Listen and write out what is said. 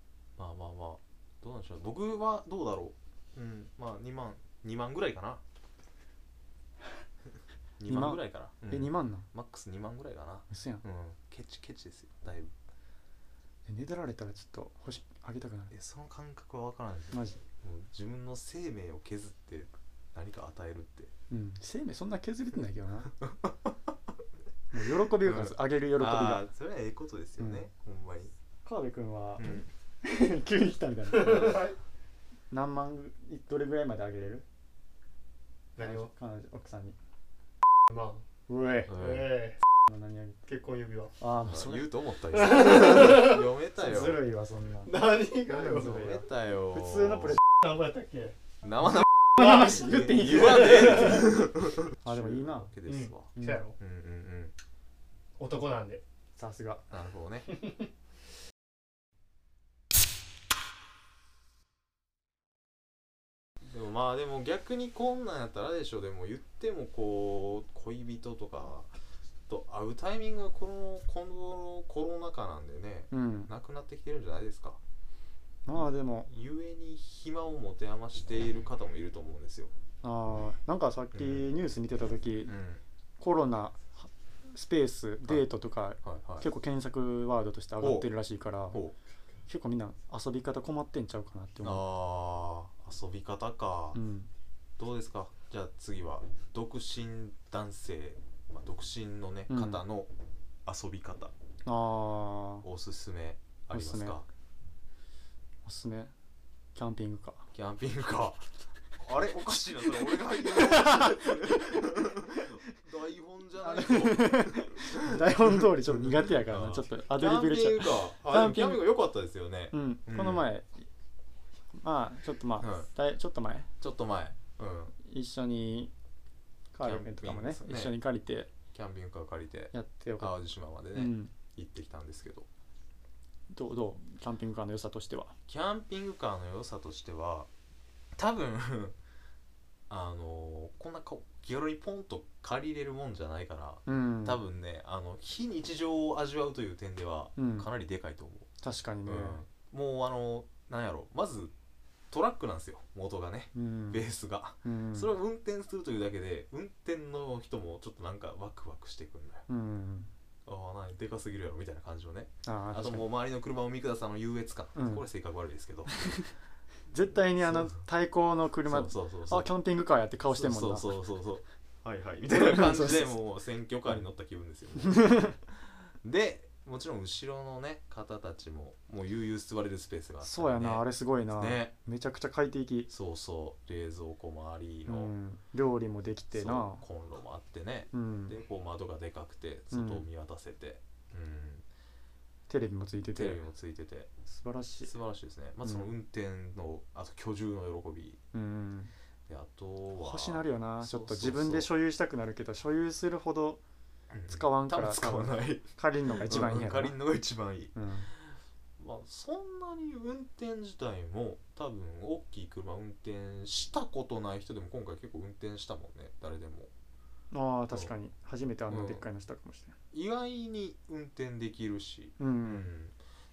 まあまあまあどうなんでしょう僕はどうだろううんまあ2万2万ぐらい かな2万ぐらいかな、えうん2万なんマックス2万ぐらいかな嘘やんうんケチケチですよだいぶえねだられたらちょっと欲しあげたくなるえその感覚は分からないですマジもう自分の生命を削って何か与えるってうん生命そんな削れてないけど なもう喜びがうんあげる喜びあがあそれはええことですよね、ほんまに、川辺君はうん 急に来た みたいな何万ぐどれぐらいまであげれる何を彼女奥さんにまあ、うえうんえ何あげえ結婚指輪ああもまうあそ言れうと思 ったよ読めたよずるいわそんな何がよず読るいめたよ普通のプレゼ何番やったっけ生なント言っていい言わねえ あでもいいなわけですわ、うんそやろうん、うんうん男なんでさすがなるほどね でもまあでも逆にこんなんやったらあれでしょでも言ってもこう恋人とかと会うタイミングがこの今後のコロナ禍なんでねうんなくなってきてるんじゃないですかまあでもゆえに暇を持て余している方もいると思うんですよ、あーなんかさっきうんニュース見てた時、うん、コロナスペースデートとかはいはい結構検索ワードとして上がってるらしいからほ結構みんな遊び方困ってんちゃうかなってう思うあー遊び方か、うんどうですかじゃあ次は独身男性、まあ、独身のねうん方の遊び方、あーおおすすめありまおすすすめかすすめキャンピングか キャンピングカー あれおかしいなそれ俺が入ってる 台本じゃないぞ台本通りちょっと苦手やからあなーちょっとアキドリャンブピ入れちゃンうグカーあでもキャンピングカー良かったですよね、うんうんこの前まあちょっとまうあんだいちょっと前ちょっと前、うん、一緒にカーペンとかもねキャンピング一緒に借りてキャンピングカー借りてやってよかっ淡路島までたね、うん行ってきたんですけどどうどうキャンピングカーの良さとしてはキャンピングカーの良さとしては多分 あのこんなこう気軽にポンと借りれるもんじゃないからうん多分ねあの非日常を味わうという点ではうんかなりでかいと思確かにう、ねうんもうあのなんやろまずトラックなんですよ元がねうんベースが、うんそれを運転するというだけで運転の人もちょっとなんかワクワクしてくんのようんああなにでかすぎるやろみたいな感じのねあーあと確かもうに周りの車を見下さんの優越感、うんこれ性格悪いですけど絶対にあのそう対向の車あキそうそうそうそうャンピングカーやって顔してんもんなそうそうそうそうそうはいはいみたいな感じでもう選挙カーに乗った気分ですよ でもちろん後ろのね方たちももう悠々座れるスペースがあったりねそうやなあれすごいなねめちゃくちゃ快適そうそう冷蔵庫もありうの、ん料理もできてなそうコンロもあってねうんでこう窓がでかくてうん外を見渡せて、うんテレビもついてテレてビもついてて素晴らしい素晴らしいですねまずその運転のあと居住の喜びうんであとは欲しなるよなちそょうっとそうそう自分で所有したくなるけど所有するほどうん使わんから多分使わない借りるのが一番いいんやうん借ろりるなのが一番いいうんまあ、そんなに運転自体も多分大きい車運転したことない人でも今回結構運転したもんね誰でもああ確かに初めてあうんんなでっかいのしたかもしれない意外に運転できるし、ううん